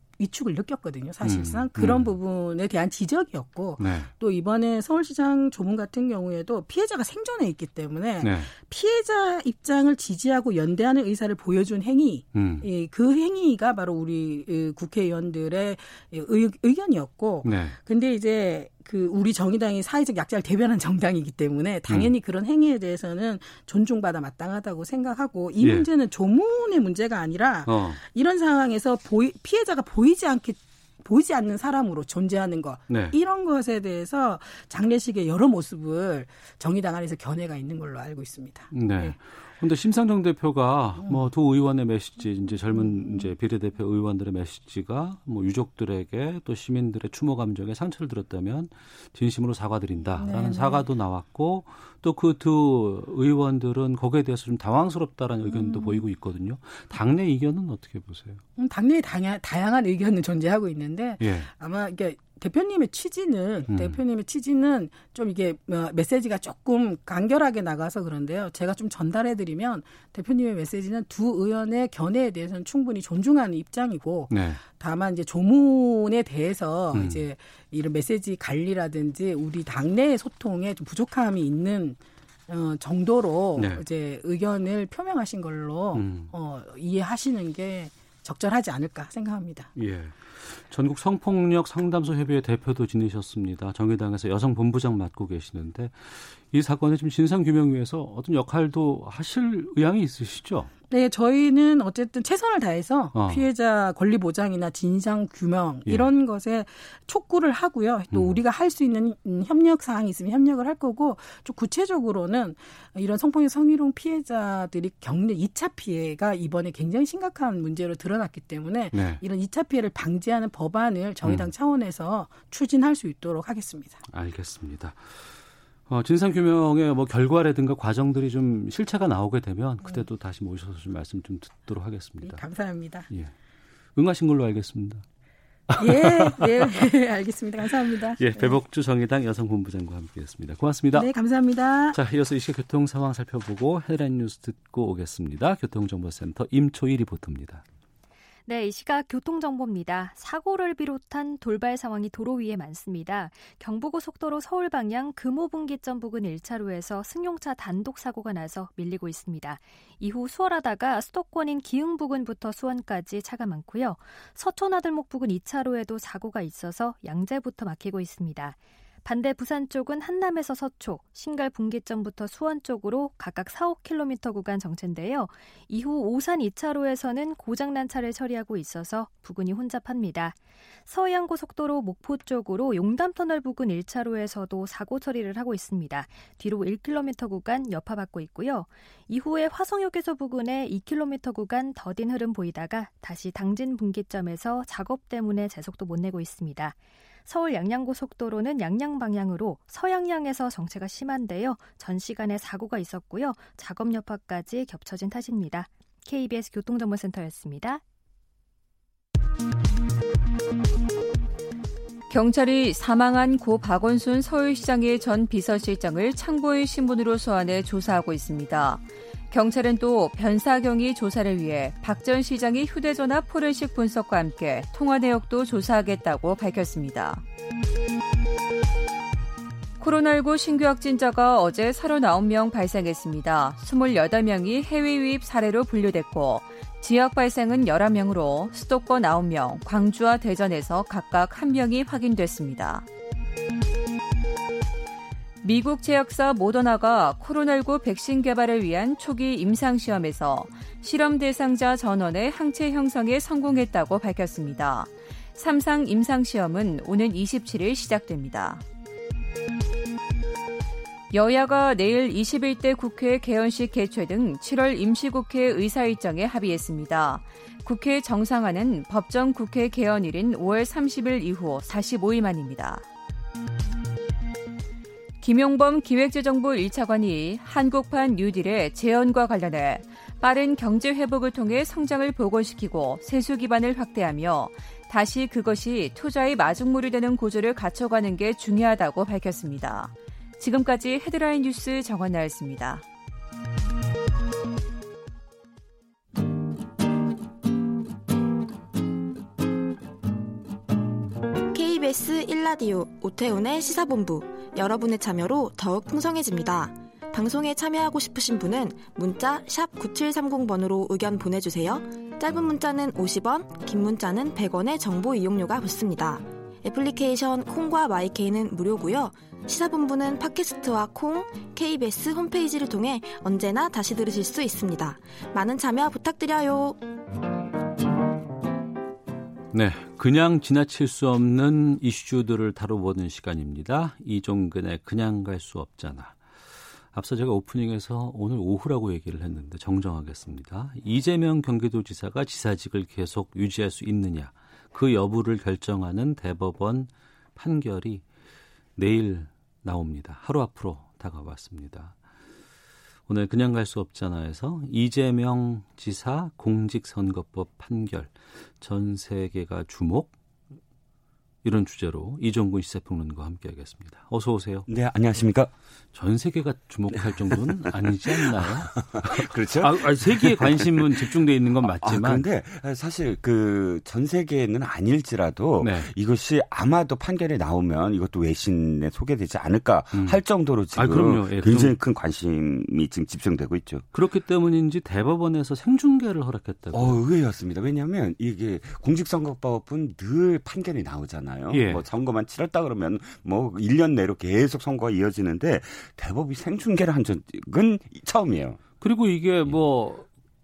위축을 느꼈거든요. 사실상 음, 그런 음. 부분에 대한 지적이었고 네. 또 이번에 서울시장 조문 같은 경우에도 피해자가 생존해 있기 때문에 네. 피해자 입장을 지지하고 연대하는 의사를 보여준 행위, 음. 예, 그 행위가 바로 우리 국회의원들의 의, 의견이었고, 네. 근데 이제 그 우리 정의당이 사회적 약자를 대변한 정당이기 때문에 당연히 음. 그런 행위에 대해서는 존중받아 마땅하다고 생각하고 이 예. 문제는 조문의 문제가 아니라 어. 이런 상황에서 보이, 피해자가 보이지 않게 보이지 않는 사람으로 존재하는 것 네. 이런 것에 대해서 장례식의 여러 모습을 정의당 안에서 견해가 있는 걸로 알고 있습니다. 네. 네. 근데 심상정 대표가 음. 뭐두 의원의 메시지 이제 젊은 이제 비례대표 의원들의 메시지가 뭐 유족들에게 또 시민들의 추모 감정에 상처를 들었다면 진심으로 사과드린다라는 네네. 사과도 나왔고 또 그 두 의원들은 거기에 대해서 좀 당황스럽다라는 의견도 음. 보이고 있거든요. 당내 의견은 어떻게 보세요? 음, 당내에 다양한 의견은 존재하고 있는데 예. 아마 이게 대표님의 취지는 음. 대표님의 취지는 좀 이게 뭐 메시지가 조금 간결하게 나가서 그런데요. 제가 좀 전달해 드리면 대표님의 메시지는 두 의원의 견해에 대해서는 충분히 존중하는 입장이고 네. 다만 이제 조문에 대해서 음. 이제 이런 메시지 관리라든지 우리 당내 소통에 좀 부족함이 있는 어, 정도로 네. 이제 의견을 표명하신 걸로 음. 어, 이해하시는 게 적절하지 않을까 생각합니다. 예. 전국 성폭력 상담소 협의회 대표도 지내셨습니다. 정의당에서 여성 본부장 맡고 계시는데 이 사건의 좀 진상 규명 위해서 어떤 역할도 하실 의향이 있으시죠? 네, 저희는 어쨌든 최선을 다해서 어. 피해자 권리 보장이나 진상 규명 예. 이런 것에 촉구를 하고요. 또 음. 우리가 할 수 있는 협력 사항이 있으면 협력을 할 거고 좀 구체적으로는 이런 성폭력 성희롱 피해자들이 겪는 2차 피해가 이번에 굉장히 심각한 문제로 드러났기 때문에 네. 이런 2차 피해를 방지하는 법안을 저희 당 음. 차원에서 추진할 수 있도록 하겠습니다. 알겠습니다. 어, 진상규명의 뭐 결과라든가 과정들이 좀 실체가 나오게 되면 네. 그때 또 다시 모셔서 좀 말씀 좀 듣도록 하겠습니다. 네, 감사합니다. 예. 응하신 걸로 알겠습니다. 예, 예, 알겠습니다. 감사합니다. 예, 배복주 정의당 여성본부장과 함께했습니다. 고맙습니다. 네, 감사합니다. 자, 이어서 이 시각 교통 상황 살펴보고 헤드라인 뉴스 듣고 오겠습니다. 교통정보센터 임초희 리포터입니다. 네, 이 시각 교통정보입니다. 사고를 비롯한 돌발 상황이 도로 위에 많습니다. 경부고속도로 서울 방향 금호분기점 부근 1차로에서 승용차 단독 사고가 나서 밀리고 있습니다. 이후 수월하다가 수도권인 기흥 부근부터 수원까지 차가 많고요. 서촌아들목 부근 2차로에도 사고가 있어서 양재부터 막히고 있습니다. 반대 부산 쪽은 한남에서 서초, 신갈 분기점부터 수원 쪽으로 각각 4, 5km 구간 정체인데요. 이후 오산 2차로에서는 고장난 차를 처리하고 있어서 부근이 혼잡합니다. 서해안고속도로 목포 쪽으로 용담터널 부근 1차로에서도 사고 처리를 하고 있습니다. 뒤로 1km 구간 여파받고 있고요. 이후에 화성역에서 부근에 2km 구간 더딘 흐름 보이다가 다시 당진 분기점에서 작업 때문에 제속도 못 내고 있습니다. 서울 양양고속도로는 양양 방향으로 서양양에서 정체가 심한데요. 전 시간에 사고가 있었고요. 작업 여파까지 겹쳐진 탓입니다. KBS 교통정보센터였습니다. 경찰이 사망한 고 박원순 서울시장의 전 비서실장을 창보의 신분으로 소환해 조사하고 있습니다. 경찰은 또 변사경위 조사를 위해 박 전 시장의 휴대전화 포렌식 분석과 함께 통화 내역도 조사하겠다고 밝혔습니다. 코로나19 신규 확진자가 어제 39명 발생했습니다. 28명이 해외 유입 사례로 분류됐고 지역 발생은 11명으로 수도권 9명, 광주와 대전에서 각각 1명이 확인됐습니다. 미국 제약사 모더나가 코로나19 백신 개발을 위한 초기 임상시험에서 실험 대상자 전원의 항체 형성에 성공했다고 밝혔습니다. 삼상 임상시험은 오는 27일 시작됩니다. 여야가 내일 21대 국회 개원식 개최 등 7월 임시국회 의사 일정에 합의했습니다. 국회 정상화는 법정 국회 개원일인 5월 30일 이후 45일 만입니다. 김용범 기획재정부 1차관이 한국판 뉴딜의 재현과 관련해 빠른 경제 회복을 통해 성장을 복원시키고 세수 기반을 확대하며 다시 그것이 투자의 마중물이 되는 구조를 갖춰가는 게 중요하다고 밝혔습니다. 지금까지 헤드라인 뉴스 정원 나였습니다. KBS 1라디오 오태훈의 시사본부 여러분의 참여로 더욱 풍성해집니다. 방송에 참여하고 싶으신 분은 문자 9730번으로 의견 보내주세요. 짧은 문자는 50원, 긴 문자는 100원의 정보 이용료가 붙습니다. 애플리케이션 콩과 마이케이는 무료고요. 시사본부는 팟캐스트와 콩, KBS 홈페이지를 통해 언제나 다시 들으실 수 있습니다. 많은 참여 부탁드려요. 네, 그냥 지나칠 수 없는 이슈들을 다뤄보는 시간입니다. 이종근의 그냥 갈 수 없잖아. 앞서 제가 오프닝에서 오늘 오후라고 얘기를 했는데 정정하겠습니다. 이재명 경기도지사가 지사직을 계속 유지할 수 있느냐 그 여부를 결정하는 대법원 판결이 내일 나옵니다. 하루 앞으로 다가왔습니다. 오늘 그냥 갈 수 없잖아에서 이재명 지사 공직선거법 판결 전 세계가 주목 이런 주제로 이종근 시사평론가와 함께하겠습니다. 어서 오세요. 네, 안녕하십니까? 전 세계가 주목할 정도는 아니지 않나요? 그렇죠. 아, 아, 세계의 관심은 집중돼 있는 건 아, 맞지만. 아, 그런데 사실 그 전 세계는 아닐지라도 네. 이것이 아마도 판결이 나오면 이것도 외신에 소개되지 않을까 음. 할 정도로 지금 아. 예, 굉장히 큰 관심이 지금 집중되고 있죠. 그렇기 때문인지 대법원에서 생중계를 허락했다고. 어, 의외였습니다. 왜냐하면 이게 공직선거법은 늘 판결이 나오잖아요. 예. 뭐 선거만 치렀다 그러면 뭐 1년 내로 계속 선거가 이어지는데 대법이 생중계를 한 적은 처음이에요. 그리고 이게 뭐